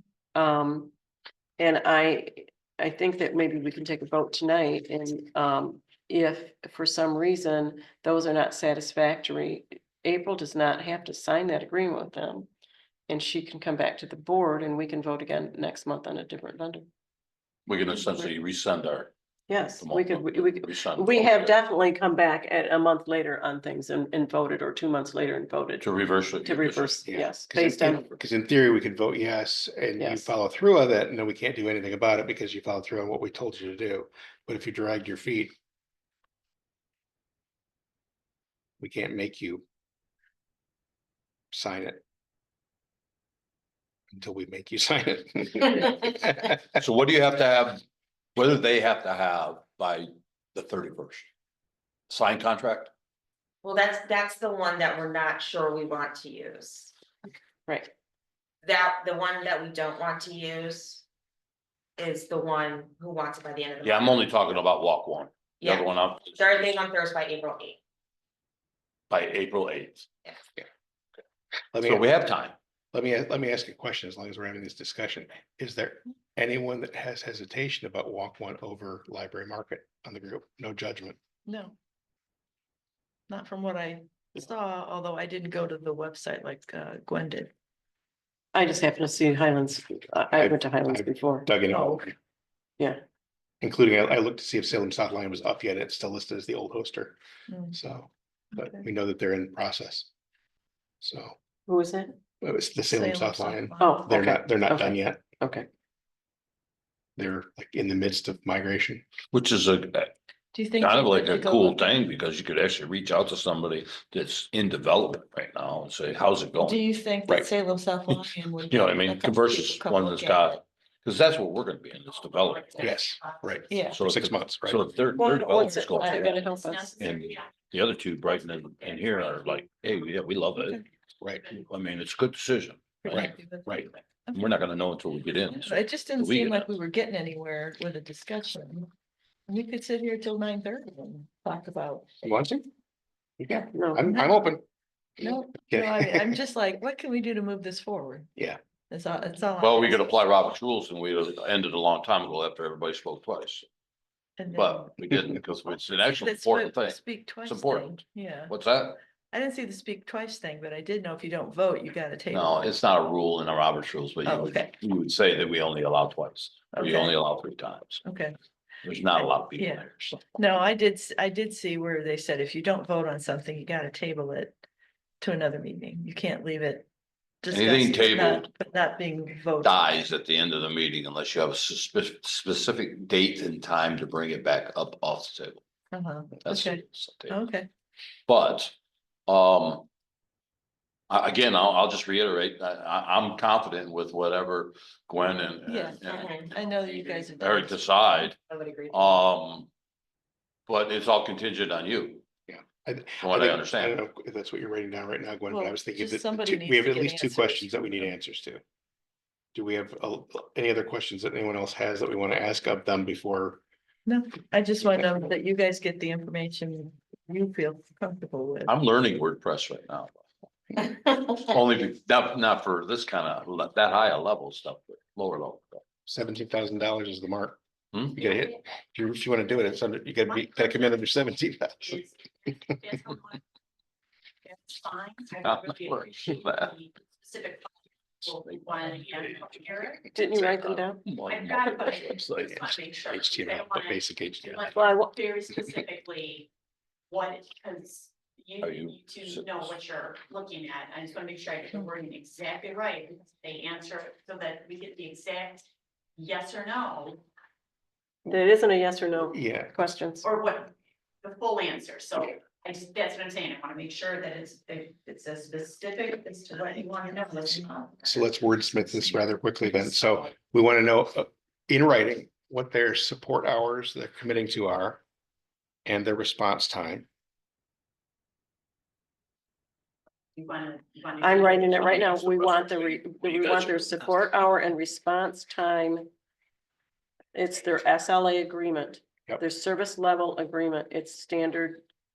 Um, and I, I think that maybe we can take a vote tonight and, um, if for some reason those are not satisfactory, April does not have to sign that agreement with them. And she can come back to the board and we can vote again next month on a different vendor. We can essentially resend our. Yes, we could, we, we could- Resend. we have definitely come back at a month later on things and, and voted or two months later and voted To reverse it. to reverse, yeah, yes, Because based in, on, because in theory, we could vote yes, and you Yes. follow through on that, and then we can't do anything about it because you followed through on what we told you to do. But if you dragged your feet. We can't make you. Sign it. Until we make you sign it. So what do you have to have, whether they have to have by the thirty first? Signed contract? Well, that's, that's the one that we're not sure we want to use. right. That, the one that we don't want to use. Is the one who wants it by the end of the. Yeah, I'm month. only talking about walk one. The other Yeah. one up Start date on Thursday, April eighth. by April eighth. Let So me, we have time. let me, let me ask you a question, as long as we're having this discussion. Is there anyone that has hesitation about walk one over library market on the group? No judgment. No. Not from what I saw, although I didn't go to the website like uh, Gwen did. I just happened to see Highlands, I, I I've- went to Highlands I've before, Dug in Oh, all. yeah. Including, I, I looked to see if Salem South Line was up yet. It's still listed as the old hoster, Mm, so, but okay. we know that they're in process. So, Who is that? it was the Salem South Line. Oh, They're okay. not, they're not done okay. yet. Okay, They're like in the midst of migration. Which is a, Do you think? kind they of like a could go cool look- thing because you could actually reach out to somebody that's in development right now and say, how's it Do going? you think Right. that Salem South Lothian would? You know what I let mean? them Versus come one look that's at it? got, because that's what we're gonna be in, this development. Yes, right. Yeah. So Six if- months, right? So if their, Well, their and development's also, going I you through, gotta help us. and the other two, Brighton and, and here are like, hey, yeah, we love it. Right. I mean, it's a good decision. Pretty Right, happy with right. that. And Okay. We're not gonna know until we get I in. don't know, It just didn't we seem get like it. we were getting anywhere with a discussion. We could sit here till nine thirty and talk about, You want to? Yeah, no, I'm, I'm open. no, no, Okay. I- I'm just like, what can we do to move this forward? Yeah. That's all, that's all. I'm Well, we could asking. apply Robert's rules and we ended a long time ago after everybody spoke twice, And then- but we didn't because it's an actual That's important what thing. Speak twice. important. thing, Yeah, What's that? I didn't see the speak twice thing, but I did know if you don't vote, you gotta take. No, it's not a rule in our Robert's rules, but you Oh, would, okay. you would say that we only allow twice. or We Okay. only allow three times. Okay, There's not a lot of people Yeah. there. so. no, I did, s- I did see where they said if you don't vote on something, you gotta table it to another meeting. You can't leave it. discussed, Anything it's not- tabled But not being voted. Dies at the end of the meeting unless you have a suspi- specific date and time to bring it back up off the table. Uh-huh, That's. okay, Oh. that's the table. okay. But, um. I, again, I'll, I'll just reiterate, I, I, I'm confident with whatever Gwen and. and- Yeah, and Mhm. I know that you guys. have done Eric this. decide, I would agree. um. But it's all contingent on you, I th- from what I think- understand. don't know if that's what you're writing down right now, Gwen, but I Well, was thinking just that the somebody two- we needs have to at give least two answers. questions that we need answers to. Do we have uh, any other questions that anyone else has that we want to ask of them before? No, I just want to know that you guys get the information you feel comfortable with. I'm learning WordPress right now. Only, be- not, not for this kind of, that high a level stuff, but lower level. stuff. Seventeen thousand dollars is the mark. Hmm? You gotta hit, if you, if you want to do it, it's under, you gotta be, gotta come in under seventeen thousand. That's fine. Ah, I really look, appreciate that. the specific one and Eric. Didn't you write them down? I've got it, but I It's just like- want to make sure. because I HTML, don't the wanna- basic I HTML. want Very specifically, what, because you Are you- need to know what you're looking at. I just want to make sure I get the wording exactly right. because They answer it so that we get the exact yes or no, It isn't a yes or no Yeah, questions. or what, the full answer. So I just, that's what I'm saying. I want to make sure that it's, that it's as specific as to what you want to know. as you want. so let's wordsmith this rather quickly then. So we want to know uh, in writing what their support hours they're committing to are and their response time. You wanna- you wanna- I'm writing it right now. We want the, re- we want their support hour and response time. It's their SLA agreement, Yep. their service level agreement. It's standard